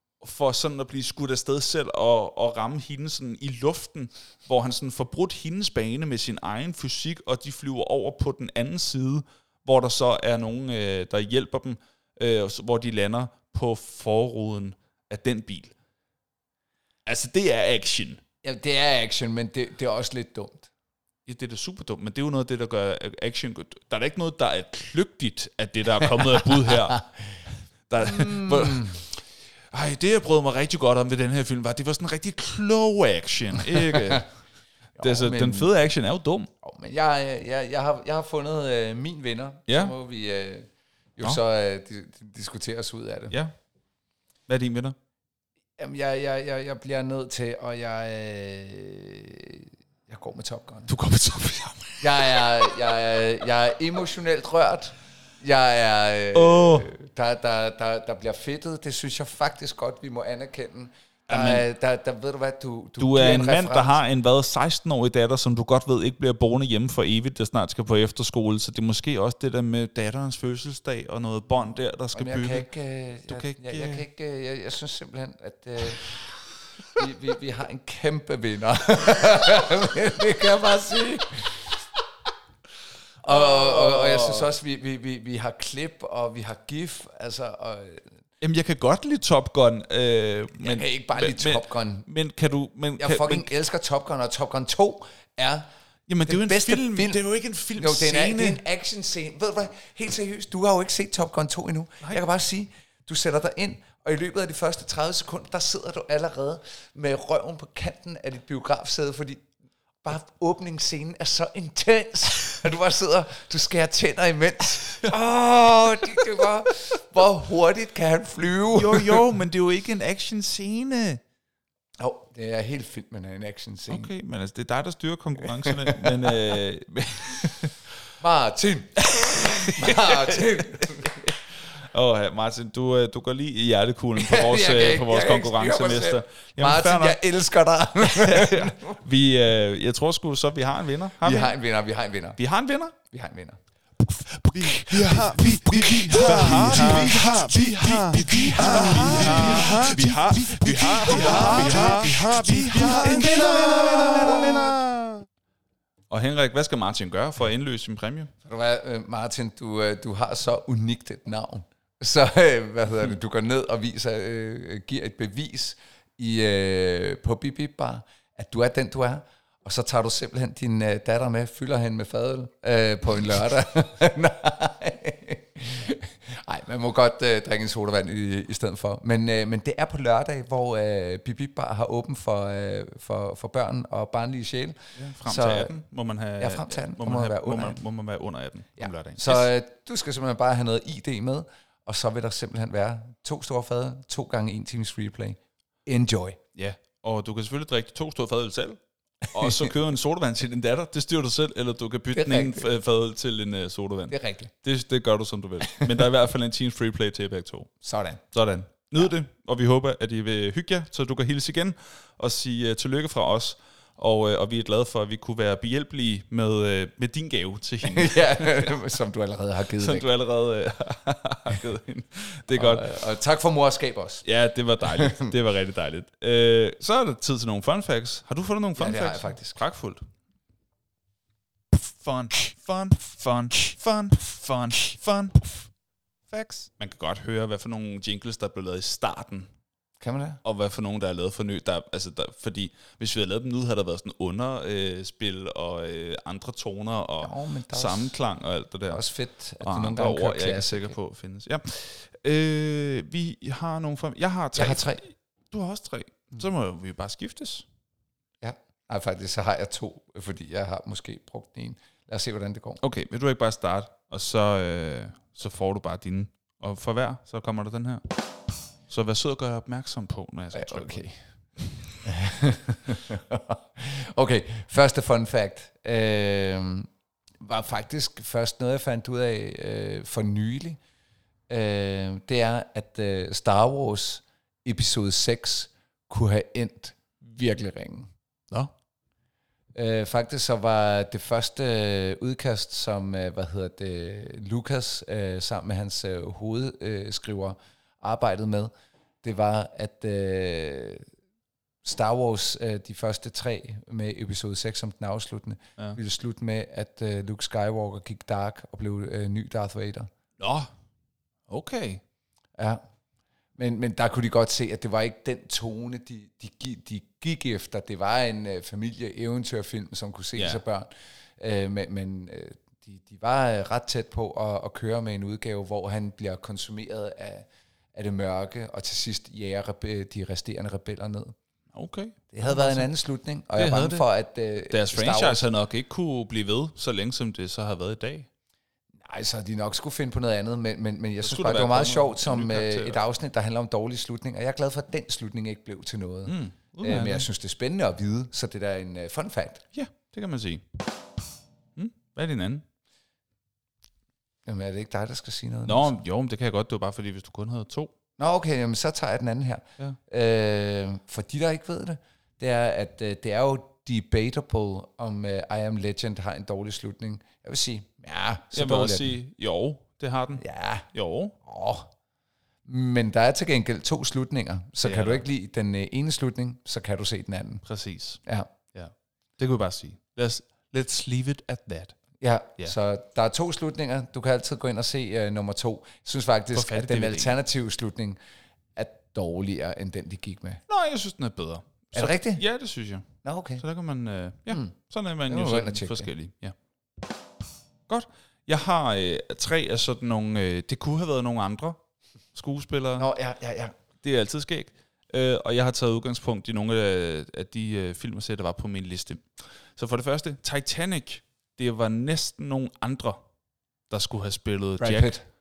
for sådan at blive skudt afsted selv og, og ramme hende sådan i luften, hvor han sådan får brudt hendes bane med sin egen fysik, og de flyver over på den anden side, hvor der så er nogen, øh, der hjælper dem, øh, hvor de lander på forruden af den bil. Altså, det er action ja, det er action, men det, det er også lidt dumt. Ja, det er da super dumt, men det er jo noget af det, der gør action godt. Der er da ikke noget, der er kløgtigt af det, der er kommet af bud her. Der, mm. hvor, ej, det jeg brød mig rigtig godt om ved den her film, var, at det var sådan en rigtig klog action, ikke? det, er altså, men- Den fede action er jo dum. Jo, men jeg, jeg, jeg, har, jeg har fundet øh, min vinder. Ja. Så må vi øh, jo Nå. så øh, di- di- diskutere os ud af det. Ja. Hvad er din vinder? Jamen, jeg, jeg, jeg, jeg bliver nødt til, og jeg, øh, jeg går med Top Gun. Du går på top. Jeg er, jeg, er, jeg er emotionelt rørt. Jeg er... Øh, Åh. der, der, der, der bliver fedtet. Det synes jeg faktisk godt, vi må anerkende. Der, Jamen. er- der, der ved du hvad, du... Du er giver en mand, der har en hvad, 16-årig datter, som du godt ved ikke bliver boende hjemme for evigt, der snart skal på efterskole. Så det er måske også det der med datterens fødselsdag og noget bånd der, der skal bygge. kan ikke... Øh, Du jeg, kan ikke, Jeg, jeg, øh, kan ikke øh, jeg, jeg synes simpelthen, at... Øh, vi, vi, vi har en kæmpe vinder. det kan jeg bare sige. Og, og, og jeg synes også, vi, vi, vi, vi har klip, og vi har gif, altså, og Jamen, jeg kan godt lide Top Gun. Øh, men, jeg kan ikke bare lide men, Top Gun. Men, men kan du... Men, Jeg kan, fucking men, elsker Top Gun, og Top Gun 2 er... jamen, det er jo en film. film. Det er jo ikke en film Jo, det er, en, det er en action scene. Ved du hvad? Helt seriøst, du har jo ikke set Top Gun 2 endnu. Nej. Jeg kan bare sige, du sætter dig ind, og i løbet af de første 30 sekunder, der sidder du allerede med røven på kanten af dit biografsæde, fordi bare åbningsscenen er så intens, at du bare sidder, du skærer tænder imens. Åh, oh, det, det var, hvor hurtigt kan han flyve? Jo, jo, men det er jo ikke en action scene. Jo, det er helt filmen af en action scene. Okay. Men altså, det er dig, der styrer konkurrencerne. men, øh, Martin! Martin! Åh, oh, Martin, du, øh, du går lige i hjertekuglen på vores, øh, ikke- på vores konkurrencemester. Martin, jeg elsker dig. vi, øh, jeg tror sgu så, vi har en vinder. Har vi vi? har en vinder, vi har en vinder. vi har en vinder. Vi har en vinder. Vi har, vi, vi, vi har, vi har, vi har, vi har, vi har, vi har, vi har, vi har, vi har, vi har en vinder, vinder, vinder, vinder. Og Henrik, hvad skal Martin gøre for at indløse sin præmie? Øh, Martin, du, øh, du har så unikt et navn. Så øh, hvad hedder det, du går ned og viser, øh, giver et bevis i, øh, på Bip Bar, at du er den, du er. Og så tager du simpelthen din øh, datter med, fylder hende med fadøl øh, på en lørdag. Nej. Nej, man må godt øh, drikke en sodavand i, i stedet for. Men, øh, men det er på lørdag, hvor øh, Bip Bar har åben for, øh, for, for børn og barnlige sjæle. Frem Så- til 18 må man have... Ja, frem til 18 må må man, man have, være må, under man, 18. må man være under 18 Ja. om lørdagen. Så øh, du skal simpelthen bare have noget ID med, og så vil der simpelthen være to store fade, to gange en times replay. Enjoy. Ja, og du kan selvfølgelig drikke to store fadøl selv, og så købe en sodavand til din datter. Det styrer du selv, eller du kan bytte den ene fadøl til en uh, sodavand. Det er rigtigt. Det, det gør du, som du vil. Men der er i hvert fald en Teams Free Play til begge to. Sådan. Sådan. Nyd det, og vi håber, at I vil hygge jer, så du kan hilse igen og sige uh, tillykke fra os. Og, uh, og vi er glade for, at vi kunne være behjælpelige med, uh, med din gave til hende, ja, som du allerede har givet som væk. du allerede uh, har givet hende. Det er godt. Og, og tak for morskab også. Ja, det var dejligt. Det var rigtig dejligt. Uh, så er det tid til nogle fun facts. Har du fundet nogle fun Ja, det har facts? jeg faktisk. Pragtfuldt. Fun, fun, fun, fun, fun, fun. Facts. Man kan godt høre, hvad for nogle jingles, der blev lavet i starten Kan man det? og hvad for nogen, der er lavet for ny. Der, altså der, fordi hvis vi havde lavet dem nu, havde der været sådan underspil spil og øh, andre toner og Jo, sammenklang og alt det der. Det er også fedt, at og det nogle gange ord, jeg er ikke sikker på findes. Ja. Øh, vi har nogle... Frem- jeg har tre. Jeg har tre. Du har også tre. Så må vi bare skiftes. Ja. Ej, faktisk, så har jeg to, fordi jeg har måske brugt ene. Lad os se, hvordan det går. Okay, vil du ikke bare starte, og så, øh, så får du bare dine. Og for hver, så kommer der den her. Så vær sød og gør opmærksom på, når jeg skal trykke okay. okay, første fun fact. Øh, var faktisk først noget, jeg fandt ud af øh, for nylig. Øh, det er, at øh, Star Wars episode 6 kunne have endt virkelig ringen. Nå. Øh, faktisk så var det første øh, udkast, som øh, hvad hedder det, Lucas øh, sammen med hans øh, hovedskriver arbejdede med, det var, at øh, Star Wars, øh, de første tre med episode 6 som den afsluttende, Ja. ville slutte med, at øh, Luke Skywalker gik dark og blev øh, ny Darth Vader. Nå, okay. Ja. Men, men der kunne de godt se, at det var ikke den tone, de, de, de gik efter. Det var en øh, familie-eventyrfilm, som kunne ses Ja. af børn. Øh, men men øh, de, de var øh, ret tæt på at, at køre med en udgave, hvor han bliver konsumeret af, af det mørke, og til sidst jager rebe- de resterende rebeller ned. Okay. Det havde været en anden slutning, og Det jeg er bange det. for, at... Øh, Deres Star franchise Wars- har nok ikke kunne blive ved, så længe som det så har været i dag. Nej, så de nok skulle finde på noget andet, men, men, men jeg Så synes bare, det var meget sjovt som øh, et afsnit, der handler om dårlige slutninger. Og jeg er glad for, at den slutning ikke blev til noget. Mm. Øh, men jeg synes, det er spændende at vide, så det der er en uh, fun fact. Ja, det kan man sige. Hmm? Hvad er din anden? Jamen er det ikke dig, der skal sige noget? Nå, jo, men det kan jeg godt. Det var bare fordi, hvis du kun havde to. Nå okay, jamen, så tager jeg den anden her. Ja. Øh, for de, der ikke ved det, det er, at øh, det er jo debatable, om øh, I Am Legend har en dårlig slutning. Jeg vil sige, ja, så Jeg vil også sige, jo, det har den. Ja, Jo. åh. Men der er til gengæld to slutninger, så Det kan du ikke lide den øh, ene slutning, så kan du se den anden. Præcis. Ja. Ja. Det kunne vi bare sige. Let's, let's leave it at that. Ja, Ja. så der er to slutninger. Du kan altid gå ind og se uh, nummer to. Jeg synes faktisk, at den alternative slutning er dårligere, end den, de gik med. Nå, jeg synes, den er bedre. Er det rigtigt? Ja, det synes jeg. Nå, okay. Så der kan man... Øh, ja, mm. sådan er man jo sådan det. forskellige. Ja. Godt. Jeg har øh, tre af sådan nogle... Øh, det kunne have været nogle andre skuespillere. Nå, ja, ja, ja. Det er altid skægt. Øh, og jeg har taget udgangspunkt i nogle af, af de øh, film og serier, der var på min liste. Så for det første, Titanic. Det var næsten nogle andre, der skulle have spillet Brad Jack, Pitt.